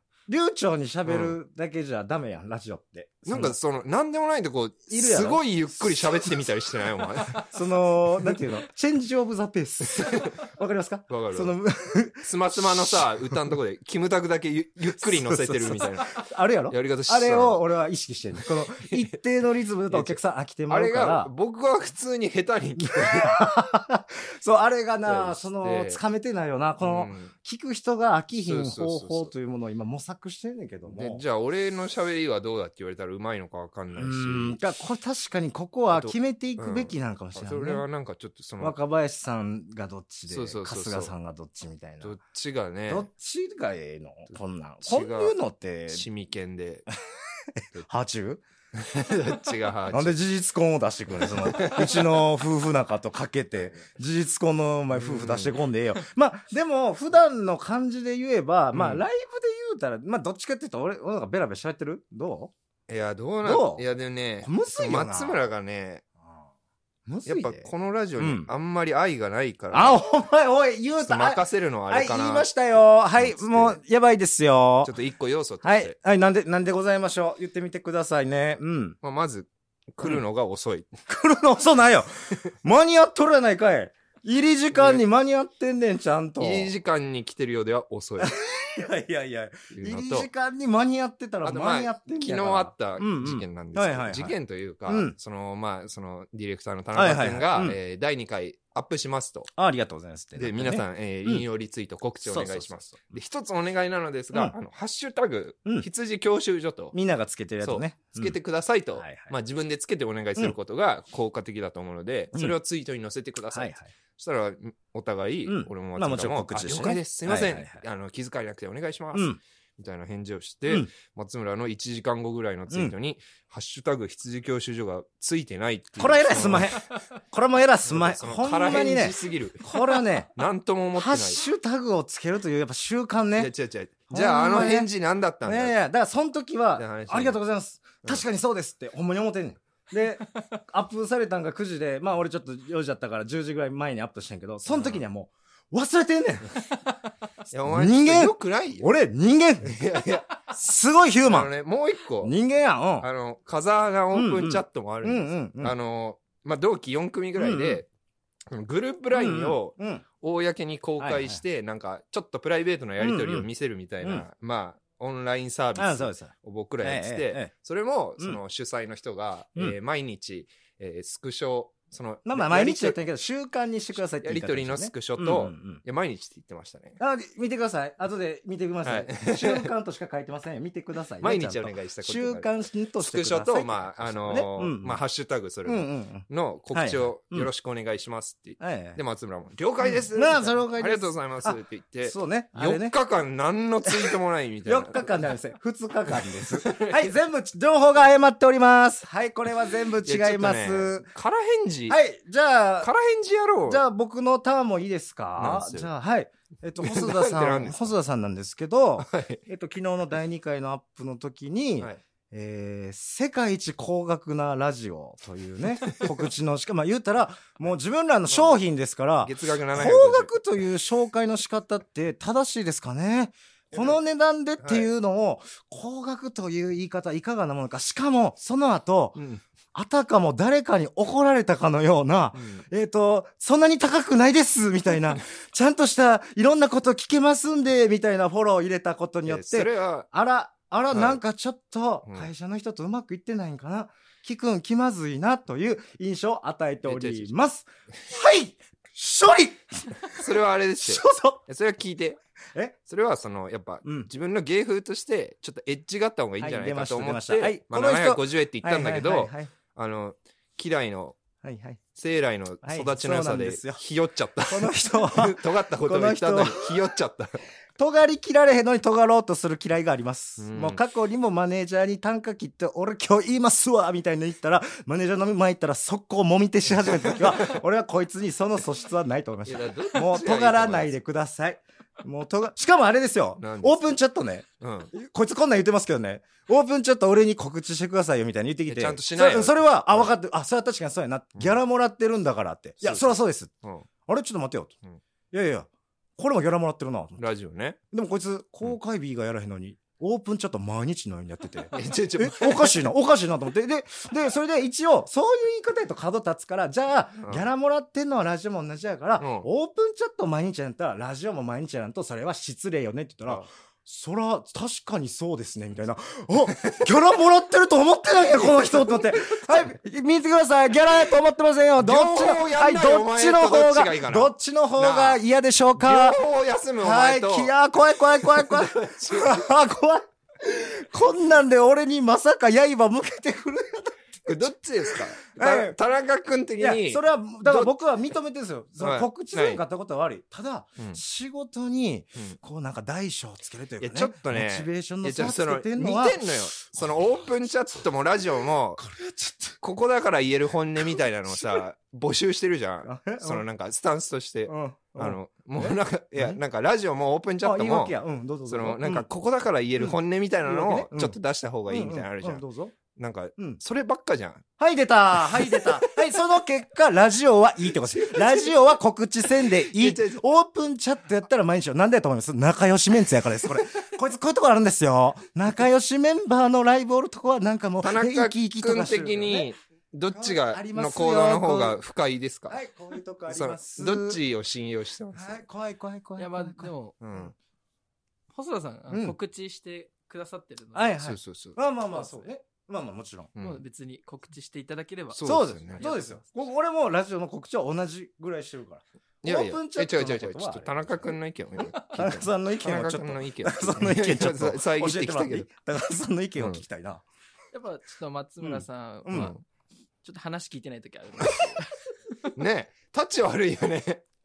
流暢に喋るだけじゃダメやんラジオってなんかそのなんでもないとこういるやろすごいゆっくり喋ってみたりしてないお 前わかそ のなんていうのチェンジオブザペースわかりますかるその スマスマのさ歌のとこでキムタクだけゆゆっくり乗せてるみたいなあるやろやり方してたあれを俺は意識してる。この一定のリズムだとお客さん飽きてもあられうかがら。僕は普通に下手に聞こ そう、あれがそうな、してその、つかめてないよな。えこるの、うん聞く人が飽きひんそ方うそうそうそう法というものを今模索してんねんけどでも。じゃあ俺の喋りはどうだって言われたらうまいのかわかんなういし、ん。だからこれ確かにここは決めていくべきなんかもしれなそれはいね。なんかちょっとその若林さんがどっちで、そう春そうそうそう日さんがどっちみたいな。どっちがねどっちがええのこんなん。ちこがういうのって、シミケン でハチューどっちがハーチなんで事実婚を出してくるのそ の、うちの夫婦仲とかけて、事実婚のお前夫婦出してこんでええよ。まあ、でも、普段の感じで言えば、まあ、うんライブで言うたら、まあ、どっちかっていうと、俺、俺がベラベラ喋ってるどいやどうなどんういやでもねむずいよな松村がねうむずやっいぱで。このラジオうにんあんまり愛がないから、あ、お前、おい、言ちょうっとた。あ任せるのはあはれい、かな、言いましたよ。はい、もう、やばいですよちょっ。と一個要素として、はい、はい、なんで、なんでございましょう。言ってみてくださいね。うん。まあ、まず来るのが遅い、来るの遅ないよ。 間に合っとるやないかい。入り時間に間に合ってんねん、ちゃんと。入り時間に来てるようでは遅いっいやいやいや。て入いうりのと時間に間に合ってたらあとまあ間に合ってん昨ね日やからあった事件なんですうんうんはいけど、はいはい事件というか、うんそのまあそのディレクターの田中君が、はいはいはいうんえー第2回アップしますとあありがとうございますってで、なって皆ねさん、えーうん引用リツイート告知お願いしますそうそとう。で、一つお願いなのですが、うんあの、ハッシュタグ、うん羊教習所と、みんながつけてるやつねつけてくださいと、うんはいはいまあ自分でつけてお願いすることが効果的だと思うので、うんそれをツイートに載せてくうだんさ。はいいそはいしたら、お互い、うん俺もまあ松もち田ろんも、告知してあね了解です。すいません、はいはいはいあの、気遣いなくてお願いします。うんみたいな返事をして、うん松村の1時間後ぐらいのツイートに、ハッシュタグ羊教習所がついてないっていう。これはえらいすんまへん。ん。これもえらいすんまへん。そのほん空まに返ね事、すぎる。これはね、なんと も思ってハなッい。シュタグをつけるというやっぱ習慣いやね。違う違う。じゃああほんまのね返事何だったんねだえよだからその時はって話、ありがとうございます。うん確かにそうですって、ほんまに思ってんねん。 で、アップされたんが9時で、まあ俺ちょっと4時だったから10時ぐらい前にアップしてんけど、その時にはもう忘れてんねん。いやお前人間よくないよ。俺、人間いやいや、すごいヒューマあのンね、もう一個、人間やん。うんあの、風穴オープンチャットもあるんうですよんうんうん。あの、まあ、同期4組ぐらいで、グループララインを、うん公に公開して、なんか、ちょっとプライベートのやり取りを見せるみたいな、うんうんまあ、オンラインサあービそうでスす。を僕らやってえて、えええええそれも、うんその主催の人が、うんえー毎日、えースクショ、その、まあまあや毎り日やってんけど、習慣にしてくださいってやり取りのスククショと、うんうんうんいや毎日って言ってましたね。あ見てください。後で見てください。はい習慣としか書いてませんよ。見てくださいね。毎日ちゃおんと願いしたこと習がある慣としスてクくシださいョと、まあ、あのねーうんまあ、ハッシュタグ、それうんうんもうん。の告知はいはをいうんよろしくお願いしますって言ってはいはいで、松村も、了解です、うんなあみたいな了解ですありがとうございますって言って、そうね。あれ4ね。日間何のツイートもないみたいな。 4日間なんですよ。2日間 です。はい、全部、情報が誤っております。はい、これは全部違いまやちょすっと。ね空返事、はい、じゃあ、空返事やろう。じゃあ僕のターンもいいですなんかですよじゃあはい。えっと、細田なんさん、てなんですか細田さんなんですけど、はいえっと、昨日の第2回のアップの時に、はいえー世界一高額なラジオというね、告知のしか、まあ言うたら、もう自分らの商品ですから、月額750高額という紹介の仕方って正しいですかねこの値段でっていうのを、高額という言い方いかがなものか。しかも、その後、うんあたかも誰かに怒られたかのような、うんえっ、と、そんなに高くないですみたいな、 ちゃんとしたいろんなこと聞けますんで、みたいなフォローを入れたことによっいやそて、れは、あら、あら、はいなんかちょっとうん会社の人とうまくいってないんかな。きくん気まずいなという印象を与えております。はい処理それはあれですよ所。蔵それは聞いて。えそれはその、やっぱ、うん。自分の芸風として、ちょっとエッジがあった方がいいんじゃないかと思はい出まっした出ましたはてい、まあこの人750円って言ったんだけはいど、はいはいあの、希代の、はいはいはい生来の育ちの良はいそうなさんでですよ、ひよっちゃった。、この人は尖ったことが言ったのに、ひよっちゃった。 尖り切られへんのに尖ろうとする嫌いがあります。うんもう過去にもマネージャーに単価切って、俺今日言いますわみたいな言ったら、マネージャーの前行ったら速攻もみ手し始めた時 は、俺はこいつにその素質はないと思いましいやた。だからどっちがもう尖らないいでください。もうとが、しかもあれですよ何。ですオかープンチャットね。と思います。こいつこんなん言ってますけどね。オープンチャット俺に告知してくださいよみたいに言ってきて。いやちゃんとしないよそそれは、あ、分かって、あ、それは確かにそうやな。ギャラもらってるんだからって。いや、そそうりゃそうです。うん。うんあれちょっと待てよと。うんいやいや、これもギャラもらってるなと思って。ラジオね。でもこいつ公開日がやらへんのに、オープンチャット毎日のようにやってて。え、ちょちょえ、おかしいな、おかしいなと思って。で、で、それで一応、そういう言い方やと角立つから、じゃあうん、ギャラもらってんのはラジオも同じやから、うんオープンチャット毎日やったら、ラジオも毎日やらんと、それは失礼よねって言ったら、そら、確かにそうですね、みたいな。あギャラもらってると思ってないよ、この人と 思って。はい、見てください。ギャラやと思ってませんよ。どっち両の、方はやんい、などよっちのお前とどっ方ちがいいが、かなどっちの方なあが嫌でしょうか両方休むおは前い、と。きやー怖い怖い怖い 怖い。あ怖い。こんなんで俺にまさか刃向けてくるこれどっちですかはたい田中君的いやに。それはだから僕は認めてるんですよそはのい告知せんかったことは悪いただうん仕事にうんこうなんか大小をつけるというか、いね、やちょっとねモチベーションいやのじ差ゃあをそつけのてん似てんののはよそのオープンチャットもラジオもこれはちここだから言える本音みたいなのをさ募集してるじゃん ょっとそのなんかスタンスとしてうんうんあのもうなんかいや何なんかラジオもオープンチャッあト言いも訳やうんどうぞどうぞそのなんうかここだから言える本音みたいなうん言いの訳をねちょっと出した方がいいみたいなのあるじゃうううんどうぞなんかうんそればっかじゃんはい、出たはい、出たはい、その結果、ラジオはいいってことです。ラジオは告知せんでいいいや違う違う。オープンチャットやったら毎日よ。なんでやと思います仲良しメンツやからです、これ。こいつ、こういうとこあるんですよ。仲良しメンバーのライブおるとこはなんかもう、田中生き生きと君かしてる的よね。にどっちがありますよの行動の方が不快ですかはい、こういうとこありそまのす。どっちを信用してますはい、怖い怖い怖い怖い。いやまあでも、うん細田さんあのうん告知してくださってるので、はいはそ。いうそうそうまあまあまあ、そうね。まあまあ、もちろん。うんもう別に告知していただければそうそうですよねそうですよ。こ俺もラジオの告知は同じぐらいしてるから。いやいやオープンチャットのえ違う違う違こうとちょはっと田中君の意見を田中さんの意田見中はちょっ君との。意見その意見 ちょっと遮っ教てえきてもらたってけいいど田中さんの意見を聞きたいな。やっぱちょっと松村さんは、うんうんちょっと話聞いてない時あるねえタッチ悪いよね